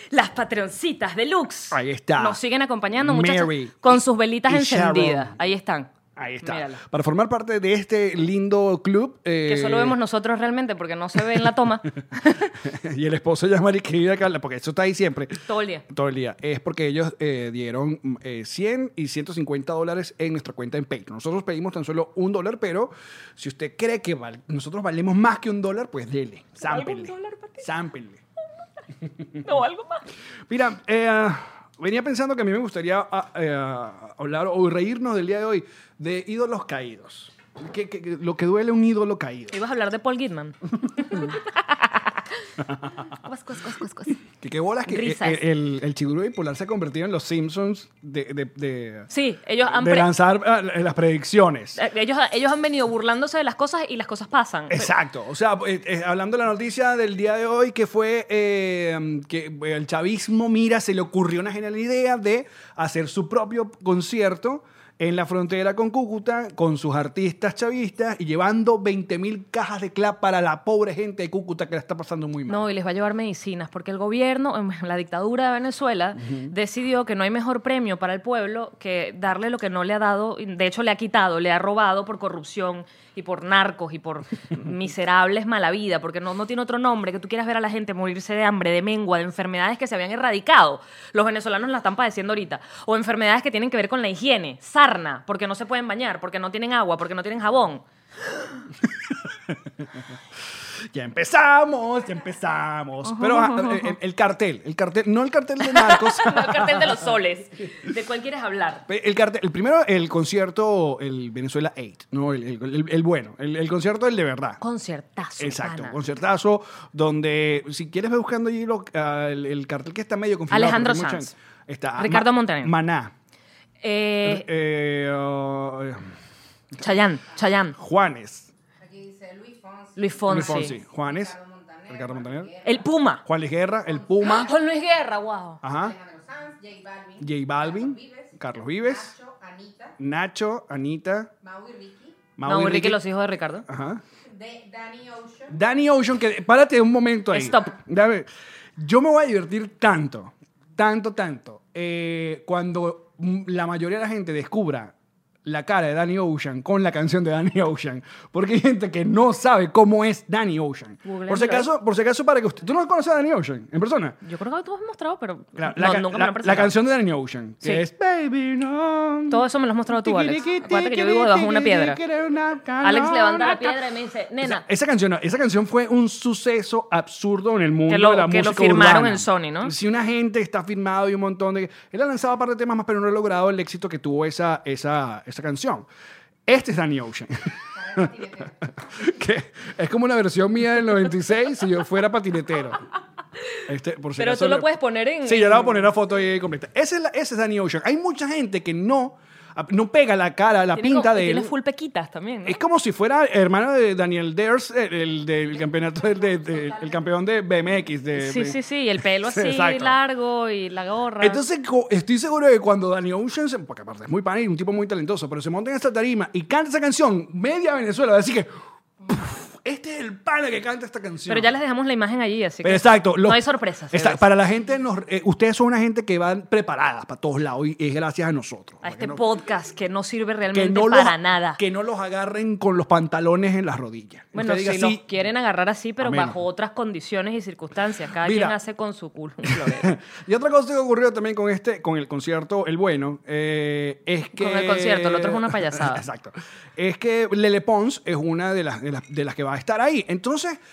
Las patroncitas de Lux. Ahí está. Nos siguen acompañando, Mary muchachos, con sus velitas y encendidas. Sharon. Ahí están. Ahí está. Mírala. Para formar parte de este lindo club. eh, Que solo vemos nosotros realmente porque no se ve en la toma Y el esposo llama a querida Carla, porque eso está ahí siempre. todo el día. Todo el día. Es porque ellos eh, dieron mm, eh, 100 y 150 dólares en nuestra cuenta en Patreon. Nosotros pedimos tan solo un dólar, pero si usted cree que val- nosotros valemos más que un dólar, pues dele. Sámpele. dólar para ti? Sámpele. No, algo más. Mira, eh, venía pensando que a mí me gustaría ah, eh, hablar o reírnos del día de hoy de ídolos caídos. Que- que- que- lo que duele un ídolo caído. Ibas a hablar de Paul Goodman. Cos, cos, cos, cos, cos. Que qué bolas que Risas. eh, el, el chigurú bipolar se ha convertido en los Simpsons de, de- de- Sí, ellos han, de pre- lanzar ah, las predicciones. eh, ellos, ellos han venido burlándose de las cosas y las cosas pasan. Exacto. O sea, eh, eh, hablando de la noticia del día de hoy, que fue eh, que el chavismo, mira, se le ocurrió una genial idea de hacer su propio concierto en la frontera con Cúcuta, con sus artistas chavistas y llevando 20.000 cajas de clap para la pobre gente de Cúcuta que la está pasando muy mal. No, y les va a llevar medicinas, porque el gobierno, em, la dictadura de Venezuela, decidió que no hay mejor premio para el pueblo que darle lo que no le ha dado, y de hecho le ha quitado, le ha robado por corrupción y por narcos y por miserables mala vida, porque no, no tiene otro nombre que tú quieras ver a la gente morirse de hambre, de mengua, de enfermedades que se habían erradicado. Los venezolanos la están padeciendo ahorita. O enfermedades que tienen que ver con la higiene, sarna, porque no se pueden bañar, porque no tienen agua, porque no tienen jabón. Ya empezamos, ya empezamos. Pero ah, eh, el, el cartel, el cartel, no el cartel de Marcos. No, el cartel de los soles. ¿De cuál quieres hablar? El, cartel- el primero, el concierto, el Venezuela 8, ¿no? El, el- el- el bueno, el, el concierto, el de verdad. Concertazo. Exacto, pana. conciertazo, donde si quieres ve buscando allí lo- ah, el, el cartel que está medio confirmado. Alejandro porque hay mucha- Sanz. Está Ricardo Ma- Montaner. Maná. Eh, Eh, oh, eh, Chayán, Chayán, Juanes. Luis Fonsi. Luis Fonsi. Juanes. Ricardo Montaner. El Puma. Juan Luis Guerra, el Puma. Juan Luis Guerra, wow. Ajá. Sanz, J Balvin, J Balvin. Carlos Vives. Nacho, Anita, Nacho, Anita. Mau y Ricky, Mau y Ricky, Ricky. los hijos de Ricardo. Ajá. de Danny Ocean, Danny Ocean, que párate un momento ahí. Stop. Dame. Yo me voy a divertir tanto, tanto, tanto, eh, cuando mm, la mayoría de la gente descubra la cara de Danny Ocean con la canción de Danny Ocean. Porque hay gente que no sabe cómo es Danny Ocean. Google Por si, Android. acaso, por si acaso, para que usted... ¿Tú no conoces a Danny Ocean en persona? Yo creo que tú has mostrado, pero La, no, la ca- nunca me la- lo han la presentado. canción de Danny Ocean. Que Sí. es Baby No. Todo eso me lo has mostrado tú, Alex. Tiquiriqui, Acuérdate que yo vivo debajo de una piedra. tiquiriqui, una canona. Alex levanta la piedra y me dice, nena, Esa, esa canción, no, esa canción fue un suceso absurdo en el mundo Que lo- de la que lo música firmaron urbana. en Sony, ¿no? Si una gente está firmado y un montón de... Él ha lanzado un par de temas más, pero no ha logrado el éxito que tuvo esa, esa, esa canción. Este es Danny Ocean. que es como una versión mía del 96 si yo fuera patinetero. Este, por si Pero acaso tú lo le- puedes poner en- Sí, yo la voy a poner la foto ahí completa. Ese es, la- ese es Danny Ocean. Hay mucha gente que no, no pega la cara, la tiene pinta como- de él. tiene full pequitas también. ¿no? Es como si fuera hermano de Daniel Ders, el, el del campeonato, el, de- de- el campeón de BMX. De, Sí, sí, sí, y el pelo Sí, así exacto. largo y la gorra. Entonces, co- estoy seguro de que cuando Danny Ocean, se- porque aparte es muy pan y un tipo muy talentoso, pero se monta en esta tarima y canta esa canción, media Venezuela va a decir que "Puf, este es el pana que canta esta canción. pero ya les dejamos la imagen allí, así Pero que exacto. los- no hay sorpresas. Exacto, ¿sabes? para la gente, nos- eh, ustedes son una gente que van preparadas para todos lados y es gracias a nosotros. a para este que no- podcast que no sirve que realmente no los- para nada. Que no los agarren con los pantalones en las rodillas. bueno, Usted si diga, los "Sí, quieren agarrar así, pero Amén. bajo otras condiciones y circunstancias. Cada Mira. quien hace con su culo. un florero. Y otra cosa que ocurrió también con este, con el concierto, el bueno, eh, es que... Con el concierto, el otro es una payasada. Exacto. Es que Lele Pons es una de las, de las, de las que va a estar ahí. Entonces,